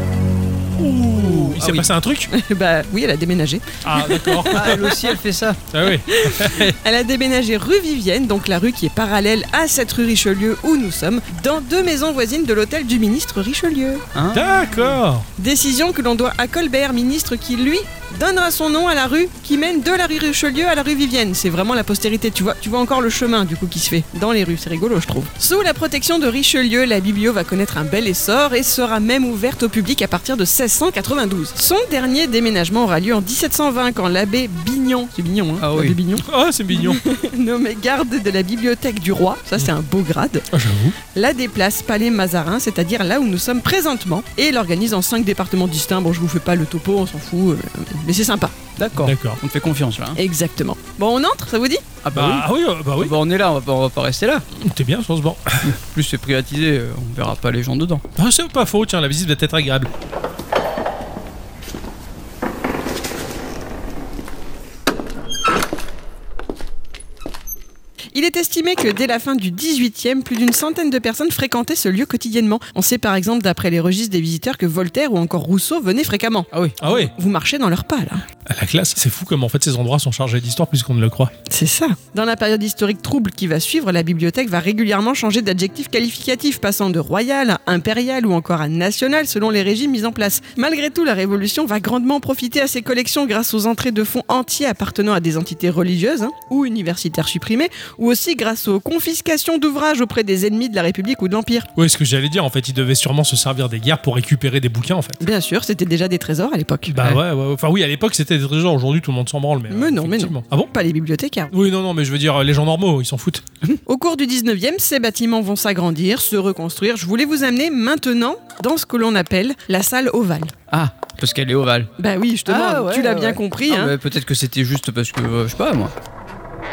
il ah s'est oui. passé un truc bah oui, elle a déménagé. Ah d'accord. Ah, elle aussi, elle fait ça. ah oui. Elle a déménagé rue Vivienne, donc la rue qui est parallèle à cette rue Richelieu où nous sommes, dans deux maisons voisines de l'hôtel du ministre Richelieu. Hein D'accord. Décision que l'on doit à Colbert, ministre qui, lui, donnera son nom à la rue qui mène de la rue Richelieu à la rue Vivienne. C'est vraiment la postérité, tu vois, tu vois encore le chemin du coup qui se fait dans les rues, c'est rigolo je trouve. Sous la protection de Richelieu, la biblio va connaître un bel essor et sera même ouverte au public à partir de 16 1692. Son dernier déménagement aura lieu en 1720 quand l'abbé Bignon, c'est Bignon, hein, Ah oui. l'abbé Bignon, Oh, c'est mignon. nommé garde de la bibliothèque du roi, ça c'est un beau grade, Ah, J'avoue. la déplace Palais Mazarin, c'est-à-dire là où nous sommes présentement, et l'organise en cinq départements distincts. Bon, je vous fais pas le topo, on s'en fout, euh, mais c'est sympa. D'accord. D'accord. On te fait confiance là. hein. Exactement. Bon, on entre, ça vous dit Ah Bah oui, euh, bah oui. Bah, on est là, on va pas, on va pas rester là. T'es bien sur ce banc. En plus c'est privatisé, euh, on verra pas les gens dedans. Ah, c'est pas faux, tiens, la visite va être agréable. Il est estimé que dès la fin du 18e, plus d'une centaine de personnes fréquentaient ce lieu quotidiennement. On sait par exemple, d'après les registres des visiteurs, que Voltaire ou encore Rousseau venaient fréquemment. Ah oui. Ah ouais, Vous marchez dans leurs hein. pas là. à la classe, c'est fou comme en fait ces endroits sont chargés d'histoire plus qu'on ne le croit. C'est ça. Dans la période historique trouble qui va suivre, la bibliothèque va régulièrement changer d'adjectif qualificatif, passant de royal à impérial ou encore à national selon les régimes mis en place. Malgré tout, la Révolution va grandement profiter à ses collections grâce aux entrées de fonds entiers appartenant à des entités religieuses hein, ou universitaires supprimées, ou aussi grâce aux confiscations d'ouvrages auprès des ennemis de la République ou de l'Empire. Ouais, ce que j'allais dire, en fait, ils devaient sûrement se servir des guerres pour récupérer des bouquins, en fait. Bien sûr, c'était déjà des trésors à l'époque. Bah ouais, ouais, ouais. Enfin, oui, à l'époque, c'était des trésors. Aujourd'hui, tout le monde s'en branle. Mais, Mais euh, non, mais non. effectivement. Ah bon Pas les bibliothécaires. Oui, non, non, mais je veux dire, euh, les gens normaux, ils s'en foutent. Au cours du 19e, ces bâtiments vont s'agrandir, se reconstruire. Je voulais vous amener maintenant dans ce que l'on appelle la salle ovale. Ah, parce qu'elle est ovale. Bah oui, je te Ah, demande, ouais, tu l'as ouais. bien compris. Ah, hein. mais peut-être que c'était juste parce que euh, je sais pas moi.